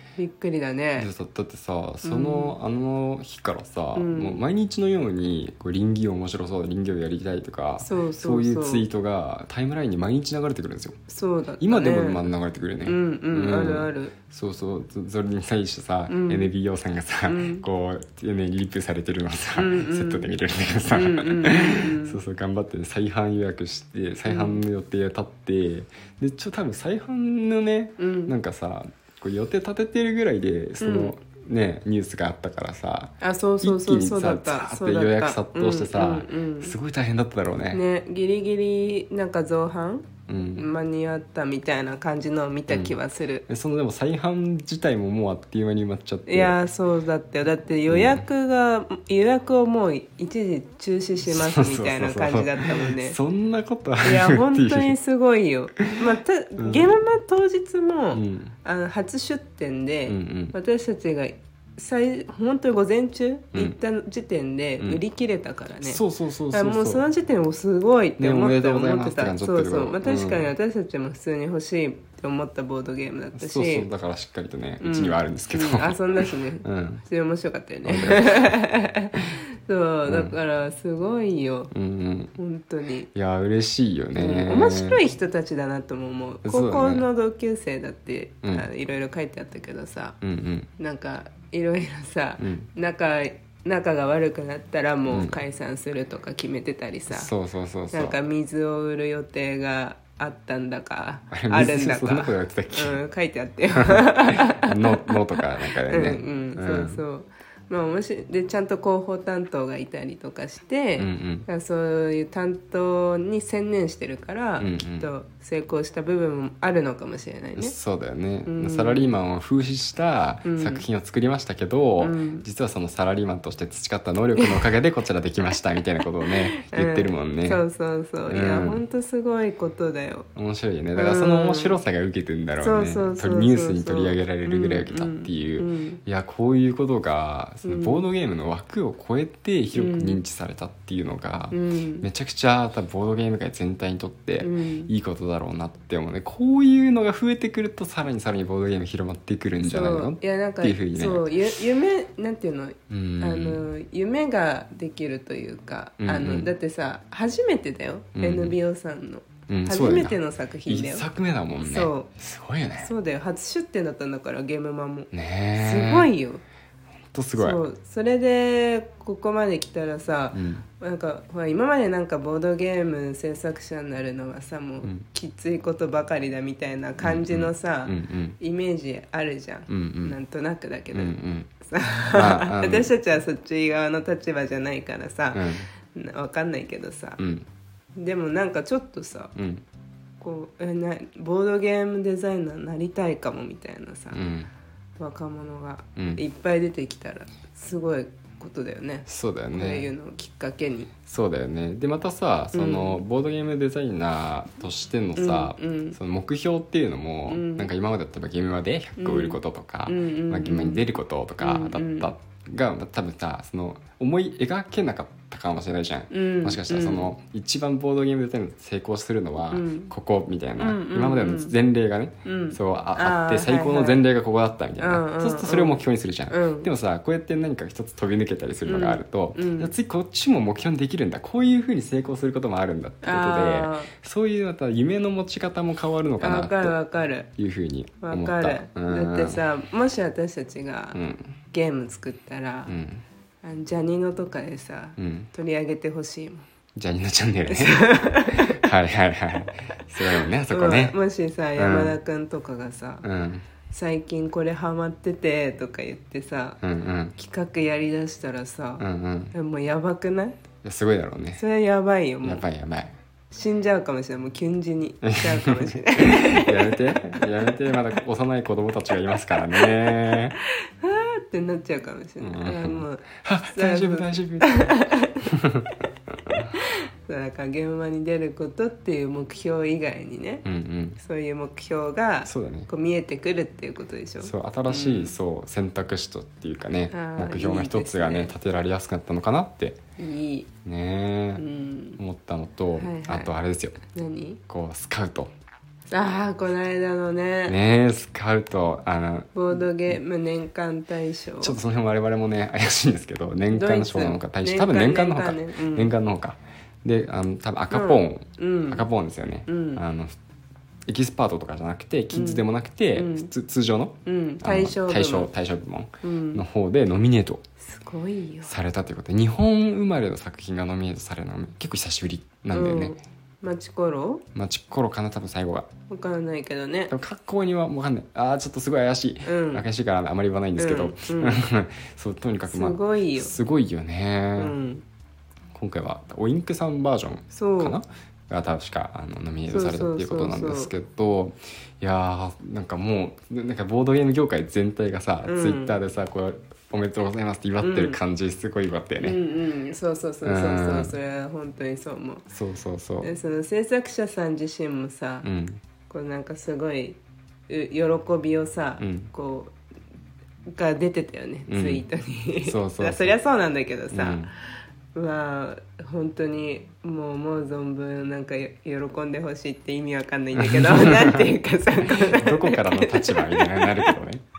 びっくりだでねさだってさその、あの日からさ、うんもう毎日のようにこう林業面白そう林業やりたいとかそうそそうういそううツイートがタイムラインに毎日流れてくるんですよそうだったね今でもまだ流れてくるよね、うんうん、うんあるあるそうそうそそれに対してさ、うん NBO さんがさ、うんこう、ね、リプされてるのをさ、うんうんセットで見れるんだけどさ、うんうんうんうん そうそう頑張って再販予約して再販の予定を立って、でちょ多分再販のね、うんなんかさこう予定立ててるぐらいでその、ねニュースがあったからさあそうそうそうそうだっ一気にさザたーってそうだ予約殺到してさうんうんうんすごい大変だっただろうね。ねギリギリなんか造反うん間に合ったみたいな感じのを見た気はする、でそのでも再販自体ももうあっという間に埋まっちゃっていやーそうだったよだって予約が、予約をもう一時中止しますみたいな感じだったもんねそんなことあるいやってう本当にすごいよ、まあ、たゲームマ当日うも、んあの初出店で、うんうん私たちが最本当に午前中うん行った時点でうん売り切れたからね、そうそうそうだそかうらもうそのう時点をすごいって思っねおめでてとうござい思っまてすってた、感じだそったうけどそう、まあ、うん確かに私たちも普通に欲しいって思ったボードゲームだったしそうそうだからしっかりとねうちにはあるんですけどうあ遊んだしねうんそれ面白かったよねそうだからすごいようんうん本当に、いや嬉しいよね面白いい人たちだなとも思うそうだ高ね校の同級生だってあうんのいろいろ書いてあったけどさ、うんうんなんかいろいろさ、うん仲仲が悪くなったらもう解散するとか決めてたりさ、そうそうそうそうなんか水を売る予定があったんだかあれあるん水だそんなことやかってたっけうん、書いてあ ったよ、ノノとかなんかうでんねうん、そうそううまあもしでちゃんと広報担当がいたりとかして、うんうんだからそういう担当に専念してるから、うんうんきっと成功した部分もあるのかもしれないねそうだよね、うんサラリーマンを風刺した作品を作りましたけど、うん実はそのサラリーマンとして培った能力のおかげでこちらできましたみたいなことをね言ってるもんね、 うそうそうそう、いやうんほんとすごいことだよ面白いよねだからその面白さが受けてんだろうね、そうそうそうそうニュースに取り上げられるぐらい受けたっていう、うんうんいやこういうことがそのうんボードゲームの枠を超えて広く認知されたっていうのが、うんめちゃくちゃ多分ボードゲーム界全体にとってうんいいことだろうなって思うねこういうのが増えてくるとさらにさらにボードゲーム広まってくるんじゃないのそういやなんかっていうふうにねそうゆ夢なんていうの,、うんあの夢ができるというか、うんうんあのだってさ初めてだよ、うん NBO さんの、うんそう初だよめなての作品だ一よ作目だもんねそすごいよねそうだよ初出展だったんだからゲームマンも、ねえすごいよ当すごいそうそれでここまで来たらさう、んなんかほら今までなんかボードゲーム制作者になるのはさもううんきついことばかりだみたいな感じのうさ、んうんイメージあるじゃん、うんうんなんとなくだけうんど、うんさ まあうん私たちはそっち側の立場じゃないからさう、んなわかんないけどさ、うんでもなんかちょっとさうんこうえなボードゲームデザイナーになりたいかもみたいなさ、うん若者がうんいっぱい出てきたらすごいことだよね、そうだよこういうねのをきっかけに。そうだよねでまたさその、ボードゲームデザイナーとしてのさ、うんうんその目標っていうのも、うんなんか今までだったらゲームまで100個売ることとか、うんうんうんまあ、現場に出ることとかだった、うんうんがまあ多分さその思い描けなかったかもしれないじゃん、うんもしかしたらその、一番ボードゲームデザイナーで成功するのはうんここみたいな、うんうんうん今までの前例がね、うんそうあーああっては最いはい高の前例がここだったみたいな、うんうんうんそうするとそれを目標にするじゃん、うんでもさこうやって何か一つ飛び抜けたりするのがあると、うんうんじゃあ次こっちも目標にできるんだこういうふうに成功することもあるんだってことあでそういうまた夢の持ち方も変わるのかあわかるなわかるというふうにわ思っかたるうんだってさもし私たちがうんゲーム作ったら、うんあのジャニーノとかでさ、うん取り上げてほしいもんジャニーのチャン ネルねはいはいはいすごいよねあそこねうんもしさん山田君とかがさ、うん最近これハマってて」とか言ってさ、うんうん企画やりだしたらさう、んうんえもうやばくないいやすごいだろうねそれはやばいよもやうばいやばい死んじゃうかもしれないもうキュン死にしちゃうかもし れないやめてやめてまだ幼い子供たちがいますから ねってなっちゃうかもしれない、うんあもうあそう大丈夫大丈夫そうだから現場に出ることっていう目標以外にね、うんうんそういう目標がそうだねこう見えてくるっていうことでしょそう新しい、そう選択肢とっていうかねあー目標の一つがねいいですね立てられやすくなったのかなっていい、ねえ、うん、思ったのと、はいはいあとあれですよ何こうスカウトああこの間のねねえスカウトあのボードゲーム年間大賞ちょっとその辺我々もね怪しいんですけど年間賞なのかドイ大ツ賞多分年間の方か年間ねうん年間の方かであの多分赤ポーン、うん赤ポーンですよね、うんあのエキスパートとかじゃなくてキッズでもなくて、うん普通通常の,、うんあの大賞部門対象対象部門うんの方でノミネートすごいよされたということで日本生まれの作品がノミネートされるのが結構久しぶりなんだよね、うん、マチコロまあちっころかな多分最後がわからないけどねでも過去には分かんないああちょっとすごい怪しい、うん怪しいからあまり言わないんですけど、うんうん そうとにかくすまあごいよ、すごいよね、うん、今回はおインクさんバージョンそうかなが確かあのノミネートされたっていうことなんですけどいやーなんかもうなんかボードゲーム業界全体がさ、うんツイッターでさこう「おめでとうございます」って祝ってる感じすごい祝ったよね、うんうんそうそうそうそううそうんそれは本当にそう思うそうそうそうでその制作者さん自身もさ、うんこうなんかすごいう喜びをさ、うんこうが出てたよね、うんツイートにそうそうそうだからりゃ そうなんだけどさ、まあ本当にもう思う存分なんかよ喜んでほしいって意味わかんないんだ けどなんていうかさこうん、どこからの立場みたいになるけど ね